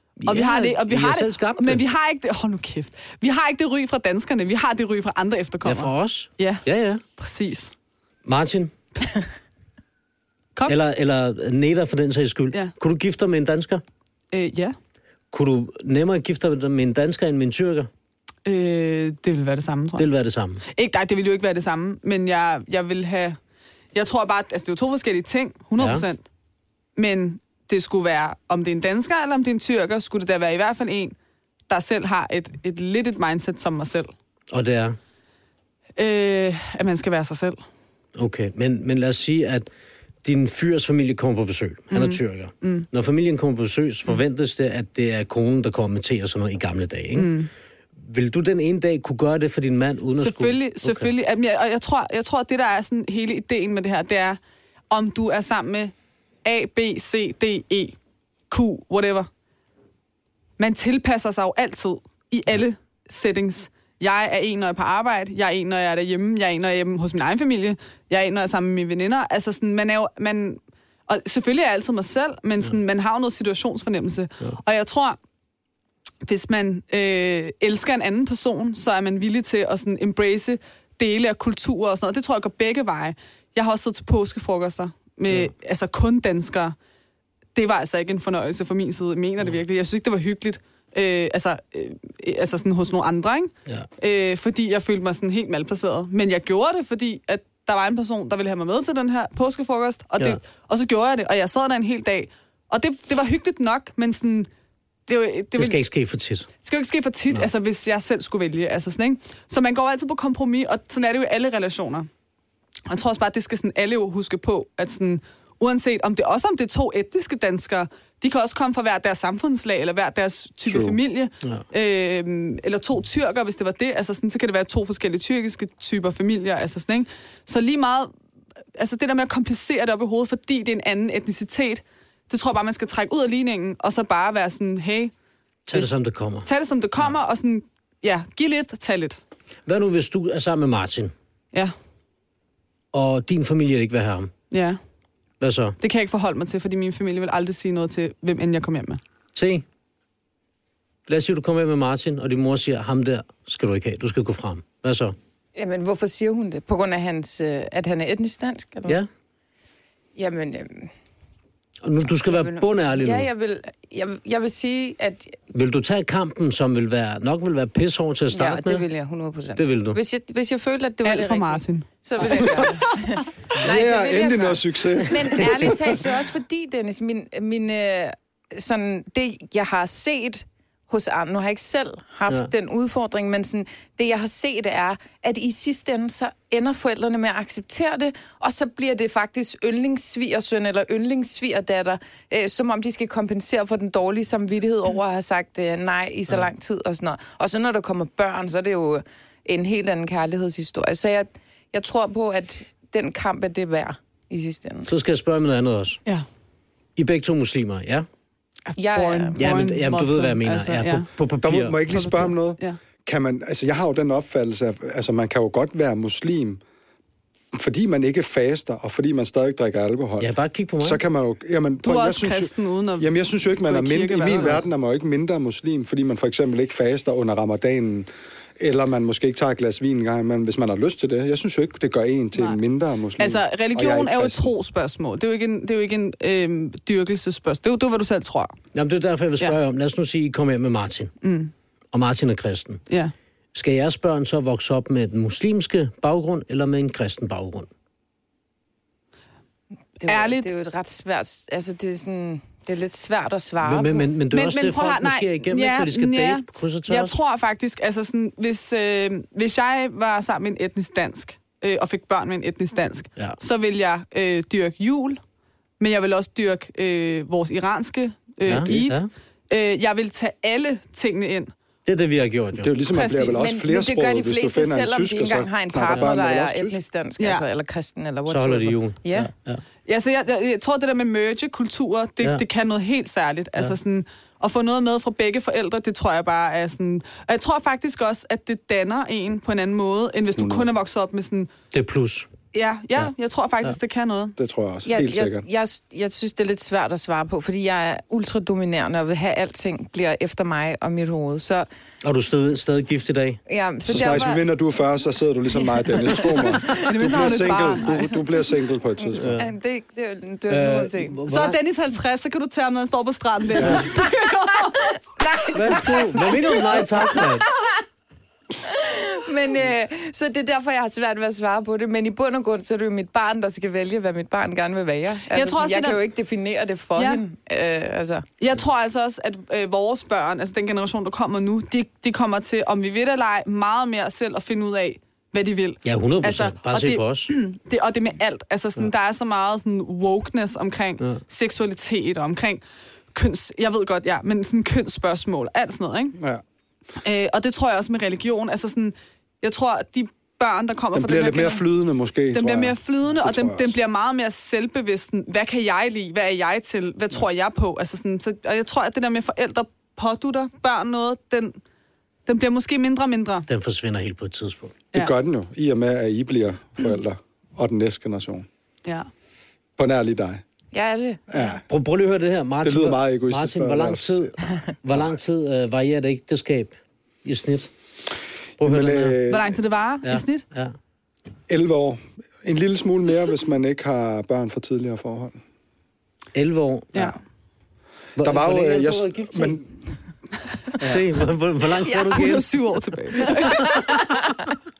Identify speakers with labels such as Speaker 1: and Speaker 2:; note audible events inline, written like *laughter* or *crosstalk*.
Speaker 1: Og vi
Speaker 2: Ja,
Speaker 1: har det, og vi
Speaker 2: I
Speaker 1: har
Speaker 2: har
Speaker 1: det,
Speaker 2: selv skabt
Speaker 1: men
Speaker 2: det.
Speaker 1: vi har ikke det. Hold nu kæft. Vi har ikke det ry fra danskerne. Vi har det ry fra andre
Speaker 2: Ja,
Speaker 1: efterkommere.
Speaker 2: fra os.
Speaker 1: Ja.
Speaker 2: Ja, ja.
Speaker 1: Præcis.
Speaker 2: Martin.
Speaker 1: Kom.
Speaker 2: Eller, eller Neda for den sags skyld.
Speaker 1: Ja.
Speaker 2: Kunne du gifte dig med en dansker?
Speaker 1: Øh, ja.
Speaker 2: Kunne du nemmere gifte dig med en dansker end med en tyrker?
Speaker 1: Øh, det vil være det samme, tror jeg.
Speaker 2: Det ville være det samme.
Speaker 1: Ikke, nej, det ville jo ikke være det samme, men jeg, jeg vil have... Jeg tror bare, altså det er jo to forskellige ting, 100 procent. Ja. Men det skulle være, om det er en dansker eller om det er en tyrker, skulle det da være i hvert fald en, der selv har et, et lidt et mindset som mig selv.
Speaker 2: Og det er...
Speaker 1: Øh, at man skal være sig selv.
Speaker 2: Okay, men, men lad os sige, at din fyrs familie kommer på besøg. Han er tyrker. Mm. Når familien kommer på besøg, så forventes det, at det er konen, der kommer til og sådan noget i gamle dage. Ikke? Mm. Vil du den ene dag kunne gøre det for din mand, uden
Speaker 1: Selvfølgelig,
Speaker 2: at skulle...
Speaker 1: selvfølgelig. Jamen, jeg, og jeg tror, jeg tror, det der er sådan hele ideen med det her, det er, om du er sammen med A, B, C, D, E, Q, whatever. Man tilpasser sig jo altid i alle settings. Jeg er en, når jeg er på arbejde. Jeg er en, når jeg er derhjemme. Jeg er en, når jeg er hjemme hos min egen familie. Jeg er en, når jeg er sammen med mine veninder. Altså sådan, man er jo... Man, og selvfølgelig er jeg altid mig selv, men sådan, man har jo noget situationsfornemmelse. Ja. Og jeg tror, hvis man øh, elsker en anden person, så er man villig til at sådan embrace dele af kultur og sådan noget. Det tror jeg går begge veje. Jeg har også siddet til påskefrokoster med ja. altså kun danskere. Det var altså ikke en fornøjelse fra min side, jeg mener det virkelig. Jeg synes ikke, det var hyggeligt. Øh, altså, øh, altså sådan hos nogle andre, ikke? Ja. Øh, fordi jeg følte mig sådan helt malplaceret. Men jeg gjorde det, fordi at der var en person, der ville have mig med til den her påskefrokost, og, det,
Speaker 2: Ja.
Speaker 1: og så gjorde jeg det, og jeg sad der en hel dag. Og det, det var hyggeligt nok, men sådan... Det, var- det,
Speaker 2: Det
Speaker 1: var-
Speaker 2: skal ikke ske for tit.
Speaker 1: det skal jo ikke ske for tit, altså, hvis jeg selv skulle vælge. Altså, sådan, ikke? Så man går altid på kompromis, og sådan er det jo i alle relationer. Og jeg tror også bare, at det skal sådan alle jo huske på, at sådan, uanset om det også om det er to etniske danskere, de kan også komme fra hver deres samfundslag, eller hver deres type True. familie, ja. øhm, eller to tyrker, hvis det var det. Altså, sådan, så kan det være to forskellige tyrkiske typer familier. Altså, sådan, ikke? Så lige meget, altså det der med at komplicere det op i hovedet, fordi det er en anden etnicitet, det tror jeg bare, man skal trække ud af ligningen, og så bare være sådan, hey,
Speaker 2: Tag det,
Speaker 1: Hvis-
Speaker 2: som det kommer.
Speaker 1: Tag det, som det kommer, og sådan, ja, giv lidt, tag lidt.
Speaker 2: Hvad nu, hvis du er sammen med Martin,
Speaker 1: Ja,
Speaker 2: og din familie ikke vil have ham?
Speaker 1: ja.
Speaker 2: Hvad så?
Speaker 1: Det kan jeg ikke forholde mig til, fordi min familie vil aldrig sige noget til, hvem end jeg kommer hjem med.
Speaker 2: Se. Lad os sige, du kommer hjem med Martin, og din mor siger, ham der skal du ikke have, du skal gå frem. Hvad så?
Speaker 3: Jamen, hvorfor siger hun det? På grund af, hans, øh, at han er etnisk dansk? Eller? hvad?
Speaker 2: Ja?
Speaker 3: Jamen, øhm,
Speaker 2: Og nu, du skal være bundærlig nu.
Speaker 3: ja, jeg vil, jeg, jeg vil sige, at
Speaker 2: Vil du tage kampen, som vil være, nok vil være pishård til at
Speaker 3: ja,
Speaker 2: starte
Speaker 3: det
Speaker 2: med?
Speaker 3: vil jeg 100%.
Speaker 2: Det vil du.
Speaker 3: Hvis jeg, hvis jeg følte, at det var
Speaker 1: Alt
Speaker 3: det
Speaker 1: for
Speaker 3: rigtige,
Speaker 1: Martin.
Speaker 3: så vil jeg *laughs* gøre det. Nej,
Speaker 4: Det er
Speaker 3: vil jeg
Speaker 4: endelig
Speaker 3: gøre.
Speaker 4: noget succes.
Speaker 3: *laughs* Men ærligt talt, det er også fordi, Dennis, min, min, øh, sådan, det jeg har set hos andre, nu har jeg ikke selv haft
Speaker 2: Ja.
Speaker 3: ja. den udfordring, men sådan, det jeg har set er, at i sidste ende, så ender forældrene med at acceptere det, og så bliver det faktisk yndlingssvigersøn eller yndlingssvigerdatter, øh, som om de skal kompensere for den dårlige samvittighed over at have sagt øh, nej i så lang tid og sådan noget. Og så når der kommer børn, så er det jo en helt anden kærlighedshistorie. Så jeg, jeg tror på, at den kamp er det værd i sidste ende.
Speaker 2: Så skal jeg spørge om noget andet også.
Speaker 1: Ja.
Speaker 2: I er begge to muslimer, ja?
Speaker 3: Jeg er-
Speaker 1: Born-
Speaker 2: Ja, men,
Speaker 1: born
Speaker 2: jamen, du ved, hvad
Speaker 1: Muslim,
Speaker 2: jeg mener.
Speaker 1: altså,
Speaker 2: ja, på, på
Speaker 4: Der
Speaker 2: papir.
Speaker 4: må, må jeg ikke lige spørge om noget?
Speaker 1: Ja.
Speaker 4: Kan man, altså jeg har jo den opfattelse, at altså man kan jo godt være muslim, fordi man ikke faster, og fordi man stadig drikker alkohol.
Speaker 2: Ja, bare kig på mig.
Speaker 4: så kan man jo... Jamen,
Speaker 1: Du
Speaker 4: prøv,
Speaker 1: er
Speaker 4: jeg
Speaker 1: også
Speaker 4: synes jo-
Speaker 1: kristen uden at
Speaker 4: Jamen, jeg synes jo ikke, man
Speaker 1: gå
Speaker 4: er
Speaker 1: i
Speaker 4: mindre... I
Speaker 1: kirke,
Speaker 4: min
Speaker 1: hvad?
Speaker 4: verden er man jo ikke mindre muslim, fordi man for eksempel ikke faster under ramadanen, eller man måske ikke tager et glas vin engang, men hvis man har lyst til det. Jeg synes jo ikke, det gør en til
Speaker 1: Nej.
Speaker 4: en mindre muslim.
Speaker 1: Altså,
Speaker 4: Og jeg
Speaker 1: religion er,
Speaker 4: ikke
Speaker 1: er jo et
Speaker 4: kristen.
Speaker 1: trospørgsmål. Det er jo ikke en, det er jo ikke en øhm, dyrkelsespørgsmål. Det er jo det, er, hvad du selv tror.
Speaker 2: Jamen, det er derfor, jeg vil spørge ja. om. Lad os nu sige, I kommer hjem med Martin. Mm. Og Martin er kristen.
Speaker 1: Ja.
Speaker 2: Skal jeres børn så vokse op med den muslimske baggrund, eller med en kristen baggrund?
Speaker 3: Det er, jo-
Speaker 1: Ærligt.
Speaker 3: Det er jo et ret svært... Altså, det er, sådan, det er lidt svært at svare
Speaker 2: Men, men,
Speaker 3: på.
Speaker 2: men, men det er men, også men, det,
Speaker 1: prøv
Speaker 2: folk
Speaker 1: at
Speaker 2: nej,
Speaker 1: høre,
Speaker 2: måske er igennem, ja, når de skal ja, date på kryds og tværs.
Speaker 1: Jeg tror faktisk, altså sådan, hvis, øh, hvis jeg var sammen med en etnisk dansk, øh, og fik børn med en etnisk dansk,
Speaker 2: Ja.
Speaker 1: ja. så vil jeg øh, dyrke jul, men jeg vil også dyrke øh, vores iranske øh,
Speaker 2: Ja,
Speaker 1: ja,
Speaker 2: ja.
Speaker 1: Eid. Ja. Øh, jeg vil tage alle tingene ind.
Speaker 2: Det er det, vi har gjort, jo.
Speaker 4: Det er jo ligesom, man bliver
Speaker 1: Præcis.
Speaker 4: vel også
Speaker 3: men, men det
Speaker 4: flersproget,
Speaker 3: gør de
Speaker 4: hvis du
Speaker 3: fleste,
Speaker 4: finder en
Speaker 3: selvom de
Speaker 4: tysker,
Speaker 3: ikke engang
Speaker 4: så
Speaker 3: har en
Speaker 4: snakker
Speaker 3: partner,
Speaker 4: børnene
Speaker 3: der
Speaker 4: vel
Speaker 3: er
Speaker 4: også tysk.
Speaker 3: etnisk dansk,
Speaker 1: Ja.
Speaker 3: altså, eller kristen, eller
Speaker 2: så
Speaker 3: whatever.
Speaker 2: holder de jul.
Speaker 3: Ja.
Speaker 2: ja.
Speaker 1: Ja, så jeg, jeg, jeg tror, det der med merge kulturer, det,
Speaker 2: Ja.
Speaker 1: ja. det kan noget helt særligt. Altså sådan, at få noget med fra begge forældre, det tror jeg bare er sådan... Og jeg tror faktisk også, at det danner en på en anden måde, end hvis du kun er vokset op med sådan...
Speaker 2: Det er plus.
Speaker 1: Ja, ja, ja. jeg tror faktisk, ja. det kan noget.
Speaker 4: Det tror jeg også,
Speaker 3: Jeg,
Speaker 4: helt sikkert.
Speaker 3: jeg, jeg, jeg synes, det er lidt svært at svare på, fordi jeg er ultradominerende og vil have, at alting bliver efter mig og mit hoved. Så,
Speaker 2: Og du er stadig, stadig gift i dag?
Speaker 3: ja, så,
Speaker 4: Så snakkes vi
Speaker 3: derfor,
Speaker 4: ved, når du er 40, så sidder du ligesom mig, Dennis.
Speaker 1: *laughs*
Speaker 4: Tro mig.
Speaker 1: mindste har
Speaker 4: Du bliver,
Speaker 1: hun et
Speaker 4: single,
Speaker 1: barn.
Speaker 4: du, du bliver single på et tidspunkt.
Speaker 3: Ja, det, det, det, er jo- det er jo nu at se.
Speaker 2: hvor-
Speaker 1: Så er Dennis 50, så kan du tage ham, når han står på stranden. Der. Ja. *laughs*
Speaker 2: Værsgo. Hvad mener du? Nej, tak, mand.
Speaker 3: Men, øh, så det er derfor, jeg har svært ved at svare på det. Men i bund og grund, så er det jo mit barn, der skal vælge, hvad mit barn gerne vil være. Altså, jeg,
Speaker 1: tror også,
Speaker 3: tror også, jeg
Speaker 1: det
Speaker 3: kan
Speaker 1: der-
Speaker 3: jo ikke definere det for ja.
Speaker 1: Ja.
Speaker 3: hende. Øh, altså.
Speaker 1: Jeg tror altså også, at øh, vores børn, altså den generation, der kommer nu, de, de kommer til, om vi ved det eller ej, meget mere selv at finde ud af, hvad de vil.
Speaker 2: Ja, 100 procent. Altså, Bare
Speaker 1: og
Speaker 2: se
Speaker 1: det,
Speaker 2: på os.
Speaker 1: *clears throat* Det, og det med alt. Altså, sådan, ja. der er så meget sådan, wokeness omkring ja. seksualitet og omkring køns... Jeg ved godt, ja, men sådan kønsspørgsmål. Alt sådan noget,
Speaker 4: Ja.
Speaker 1: ikke? Øh, og det tror jeg også med religion. Altså sådan, jeg tror, at de børn, der kommer
Speaker 4: Den
Speaker 1: fra
Speaker 4: bliver
Speaker 1: den her
Speaker 4: lidt mere
Speaker 1: gener-
Speaker 4: flydende, måske,
Speaker 1: den
Speaker 4: tror
Speaker 1: bliver
Speaker 4: jeg.
Speaker 1: mere flydende,
Speaker 4: Det
Speaker 1: og den,
Speaker 4: tror jeg
Speaker 1: den
Speaker 4: også.
Speaker 1: bliver meget mere selvbevidst. sådan, Hvad kan jeg lide? Hvad er jeg til? Hvad tror jeg på? Altså sådan, så, og jeg tror, at det der med forældre pådutter børn noget, den, den bliver måske mindre og mindre.
Speaker 2: Den forsvinder helt på et tidspunkt.
Speaker 4: Det
Speaker 1: Ja.
Speaker 4: gør den jo, i og med, at I bliver forældre, og den næste generation.
Speaker 1: Ja.
Speaker 4: På nær lige dig.
Speaker 3: Ja, er det.
Speaker 4: Ja.
Speaker 2: Prøv, prøv lige at høre det her, Martin.
Speaker 4: Det lyder
Speaker 2: Hvor-
Speaker 4: meget egoistisk,
Speaker 2: Martin,
Speaker 4: for
Speaker 2: hvor
Speaker 4: at
Speaker 2: lang
Speaker 4: være-
Speaker 2: tid, hvor lang tid øh, varierer det ægteskab i snit? Prøv at høre
Speaker 4: Men
Speaker 2: den her.
Speaker 4: øh,
Speaker 1: Hvor lang tid det varer
Speaker 2: Ja,
Speaker 1: i snit?
Speaker 2: Ja.
Speaker 4: 11 år. En lille smule mere, hvis man ikke har børn fra tidligere forhold.
Speaker 2: 11 år.
Speaker 1: Ja.
Speaker 2: Hvor,
Speaker 4: Der var
Speaker 2: hvor
Speaker 4: jo...
Speaker 2: længe
Speaker 4: øh,
Speaker 2: har
Speaker 4: Jeg,
Speaker 2: du været gift, men,
Speaker 4: men
Speaker 2: se, hvor, hvor, hvor lang tid
Speaker 1: *laughs*
Speaker 2: har du
Speaker 1: Hun er
Speaker 2: givet?
Speaker 1: syv år
Speaker 4: *laughs*
Speaker 1: tilbage.